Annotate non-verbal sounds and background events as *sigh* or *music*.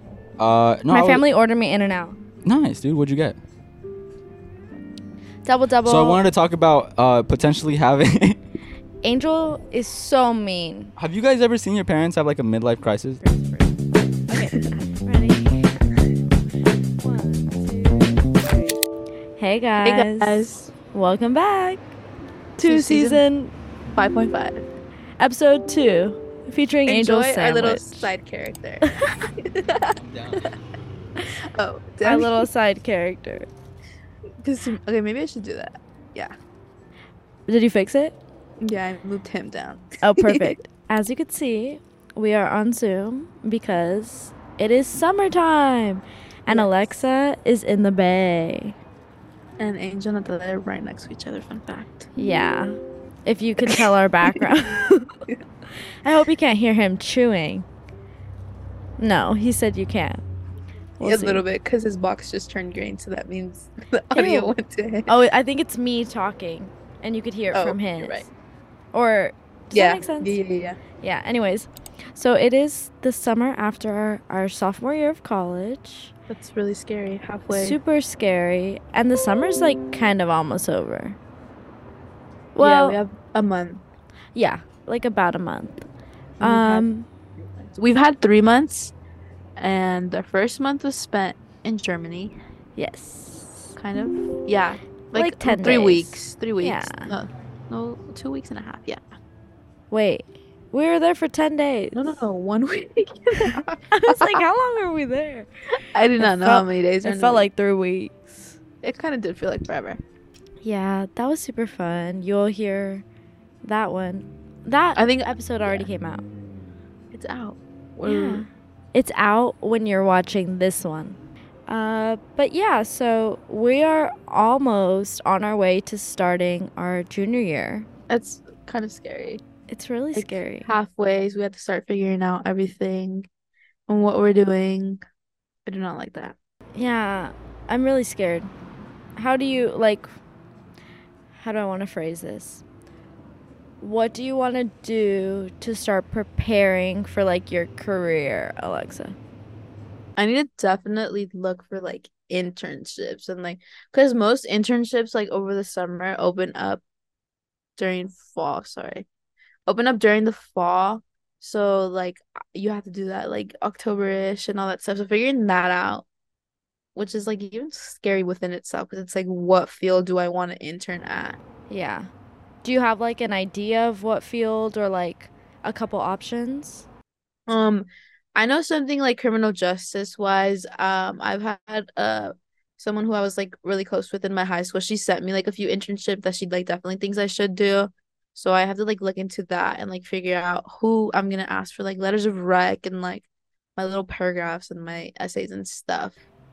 Uh, no, I My was- family ordered me in and out. Nice, dude. What'd you get? Double double. so I wanted to talk about uh, potentially having. *laughs* Angel is so mean. have you guys ever seen your parents have like a midlife *laughs* crisis? Hey guys. Hey guys, Welcome back To to season season 5.5. episode two, featuring Angel Enjoy our little Sandwich. side *laughs* character. oh, did I Our little side character. Cause, okay, maybe I should do that. Did you fix it? Yeah, I moved him down. *laughs* Oh, perfect. As you can see, we are on Zoom because it is summertime, and Yes. Alexa is in the bay. And Angel and Adela are right next to each other. Fun *laughs* fact. Yeah. If you can tell our background. I hope you can't hear him chewing. No, he said you can't. We'll a see. little bit, cause his box just turned green, so that means *laughs* the audio Ew. went to him. Oh, I think it's me talking, and you could hear it Oh, from you're his. right. Or does yeah. that make sense? yeah, yeah, yeah. Yeah, anyways. So it is the summer after our, our sophomore year of college. That's really scary. Halfway. Super scary. And the summer's like kind of almost over. yeah, Well, we yeah, have a month. like about a month. We've had Um, We've had three months, and the first month was spent in Germany, yes. kind of. Yeah, Like 10 three days. weeks, three weeks. Yeah. No, no, two weeks and a half. Yeah, Wait, we were there for 10 days. no, no, no, one *laughs* week. *laughs* I was like, how long were we there? I did It not know how felt- many days. were It in a felt week. like three weeks. it kind of did feel like forever. Yeah, that was super fun. You'll hear that one. That I think episode already came out. it's out. Yeah. It's out when you're watching this one. Uh, but yeah, so we are almost on our way to starting our junior year. that's kind of scary. It's really Like, scary. Halfways, we had to start figuring out everything and what we're doing. I do not like that. Yeah, I'm really scared. How do you like how do I want to phrase this? What do you want to do to start preparing for like your career, Alexa? I need to definitely look for like internships and like because most internships like over the summer open up during fall, sorry. Open up during the fall. So like you have to do that like October-ish and all that stuff. So figuring that out, which is like even scary within itself because it's like what field do I want to intern at? Yeah. Do you have like an idea of what field or like a couple options? Um, I know something like criminal justice wise. Um, I've had uh someone who I was like really close with in my high school. She sent me like a few internships that she like definitely thinks I should do. So I have to like look into that and like figure out who I'm gonna ask for like letters of rec and like my little paragraphs and my essays and stuff.